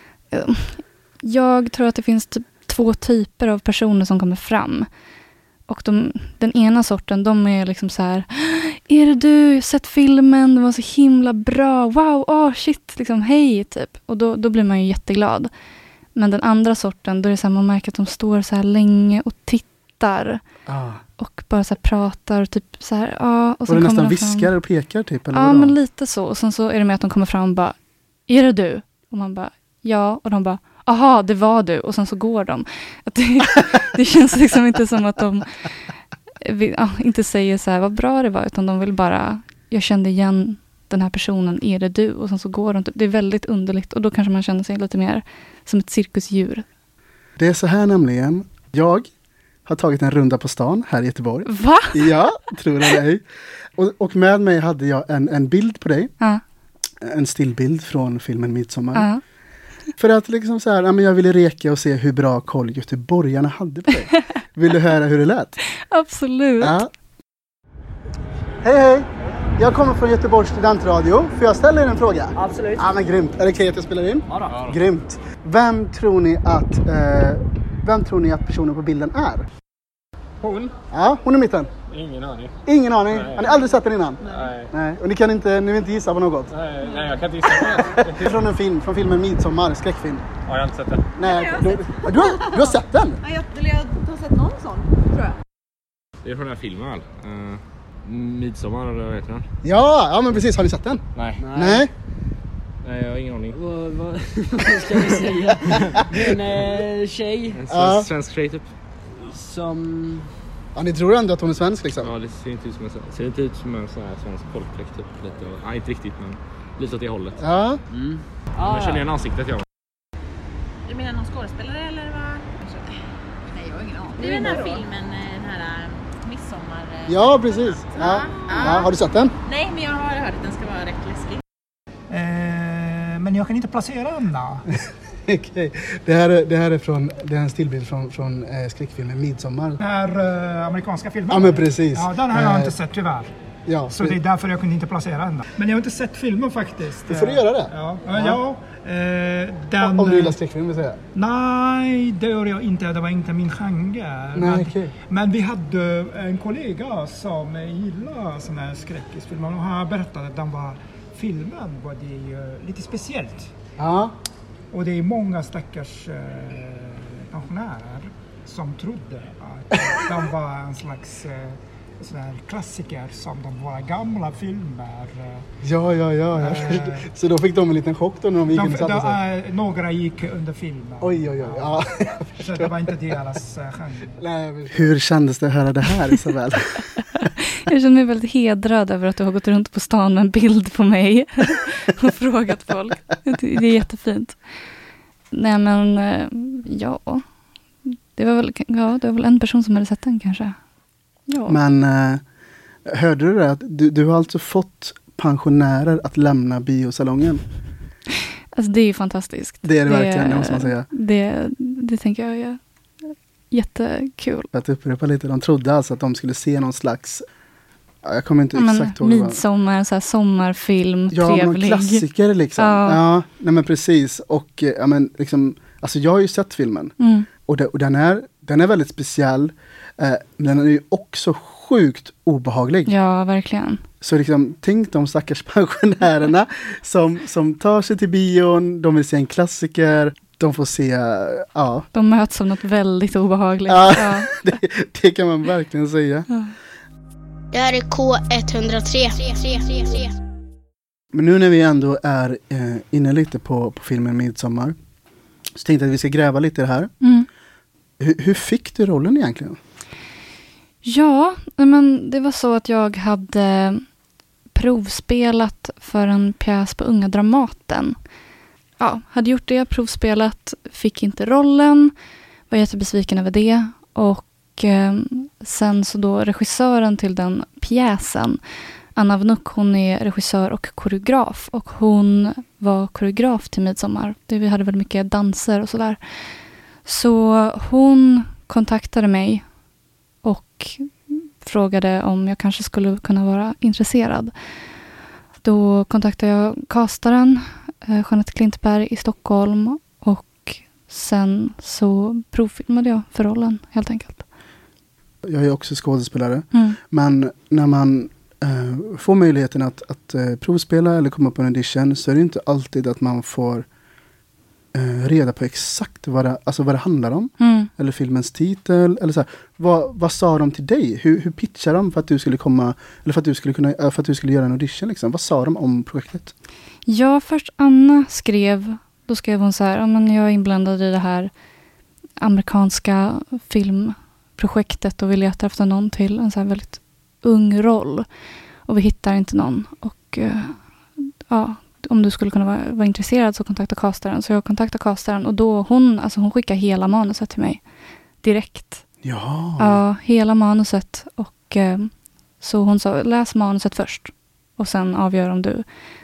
Jag tror att det finns typ två typer av personer som kommer fram. Och de, den ena sorten, de är liksom så här. Är det du? Jag har sett filmen, den var så himla bra. Wow, oh shit, liksom hej, typ. Och då, då blir man ju jätteglad. Men den andra sorten, då är det så här, man märker att de står så här länge och tittar. Ah. Och bara så här pratar och typ så här, ja. Och Och du kommer nästan viskar och pekar typ? Eller Ja, vadå? men lite så. Och sen så är det med att de kommer fram och bara, är det du? Och man bara, ja. Och de bara, aha, det var du. Och sen så går de. Att det, det känns liksom inte som att de vill, ja, inte säger så här, vad bra det var, utan de vill bara, jag kände igen den här personen, är det du? Och sen så går de. Det är väldigt underligt och då kanske man känner sig lite mer som ett cirkusdjur. Det är så här nämligen. Jag har tagit en runda på stan här i Göteborg. Va? Ja, tror det ej. Och, och med mig hade jag en, en bild på dig. Ja, En stillbild från filmen Midsommar. ja. För att liksom så här, jag ville reka och se hur bra koll göteborgarna hade på dig. Vill du höra hur det lät? Absolut. Ja. Hej hej! Jag kommer från Göteborgs studentradio. Får jag ställa er en fråga? Absolut. Ja men grymt. Är det okej att jag spelar in? Ja då. Grymt. Vem tror ni att, eh, vem tror ni att personen på bilden är? Hon? Ja, hon i mitten. Ingen aning. Ingen aning. Nej. Har ni aldrig sett den innan? Nej. Nej. Och ni kan inte, ni vill inte gissa på något? Nej, nej, jag kan inte gissa på är från en film, från filmen Midsommar, skräckfilm. Ja, jag har inte sett det. Nej, du, du, har, du har sett den? Ja, jag, Det är från den här filmen väl? Uh, Midsommar eller vad heter den? Ja, ja men precis. Har ni sett den? Nej. Nej. Nej, jag har ingen aning. Vad, vad, vad ska vi säga? Det är en eh, tjej En svensk, Ja. svensk tjej typ. som... Ja, ni tror ändå att hon är svensk liksom? Ja, det ser inte ut som en, ser inte ut som en sån här svensk folkdräkt typ. Lite, nej, inte riktigt men lite åt det hållet. Ja. Mm. Jag känner igen ansiktet jag. Du menar någon skådespelare eller vad? Nej, jag har ingen aning. Det är den här filmen, eh, den här eh, midsommar... eh, Ja, precis. Ja. Ja, har du sett den? Nej, men jag har hört att den ska vara rätt läskig. Eh, men jag kan inte placera den då. Okej. Det, här är, det här är från, det är en stillbild från, från eh, skräckfilmen Midsommar. Den här eh, amerikanska filmen. Ja, men precis. Ja, den har jag Eh, inte sett tyvärr. Ja, Så det är därför jag kunde inte placera den. Men jag har inte sett filmen faktiskt. Då får du göra det. Ja, ja. ja den, Om du gillar skräckfilm vill säga. Nej, det gör jag inte. Det var inte min genre. Nej, men, okej. men vi hade en kollega som gillade sådana här skräckisfilmer och han berättade att den var, filmen var det eh, lite speciellt. Ja. Och det är många stackars eh, pensionärer som trodde att de var en slags sån här klassiker som de våra gamla filmer. Eh, Ja, ja, ja. ja. Eh. Så då fick de en liten chock då när de gick in de, och satte sig? eh, några gick under filmen. Oj, oj, oj. Ja. Så det var inte deras eh, genre. Hur kändes det att höra det här Isabel? Jag känner mig väldigt hedrad över att du har gått runt på stan med en bild på mig och frågat folk. Det är jättefint. Nej men, ja. Det var väl, ja, det var väl en person som hade sett den kanske. Ja. Men eh, hörde du det? Att du, du har alltså fått pensionärer att lämna biosalongen. Alltså det är ju fantastiskt. Det är det verkligen, det måste man säga. Det, det tänker jag är jättekul. För att upprepa lite, de trodde alltså att de skulle se någon slags, ja, jag kommer inte Ja, men, exakt ihåg. midsommar, så här sommarfilm, Ja, trevlig. klassiker liksom. Ja. Ja. nej men precis. Och eh, ja, men liksom, alltså jag har ju sett filmen. Mm. Och, det, och den, är, den är väldigt speciell. Eh, men den är ju också sjukt obehaglig. Ja, verkligen. Så liksom, tänk de stackars pensionärerna som, som tar sig till bion, de vill se en klassiker, de får se, ja, De möts av något väldigt obehagligt. Ja. Ja. det, det kan man verkligen säga. Det här är K103. Men nu när vi ändå är eh, inne lite på, på filmen Midsommar, så tänkte jag att vi ska gräva lite i det här. Mm. Hur, hur fick du rollen egentligen? Ja, men det var så att jag hade provspelat för en pjäs på Unga Dramaten. Ja, hade gjort det, provspelat, fick inte rollen, var jättebesviken över det. Och eh, sen så då regissören till den pjäsen, Anna Vnuk, hon är regissör och koreograf. Och hon var koreograf till Midsommar. Vi hade väldigt mycket danser och sådär. Så hon kontaktade mig och frågade om jag kanske skulle kunna vara intresserad. Då kontaktade jag castaren, eh, Jeanette Klintberg i Stockholm och sen så provfilmade jag för rollen helt enkelt. Jag är också skådespelare, Mm. men när man eh, får möjligheten att, att eh, provspela eller komma på en audition så är det inte alltid att man får eh, reda på exakt vad det, alltså vad det handlar om. Mm. Eller filmens titel. Eller så här. Vad, vad sa de till dig? Hur, hur pitchade de för att du skulle komma, eller för att du skulle, kunna, eh, för att du skulle göra en audition? Liksom? Vad sa de om projektet? Ja, först Anna skrev, då skrev hon så här, "Ja, men jag är inblandad i det här amerikanska filmprojektet och vi letar efter någon till en så här väldigt ung roll. Och vi hittar inte någon. Och eh, ja, om du skulle kunna vara, vara intresserad så kontakta castaren. Så jag kontaktade castaren och då hon, alltså hon skickade hela manuset till mig direkt. Ja. Ja, hela manuset. Och eh, Så hon sa, läs manuset först. Och sen avgör om du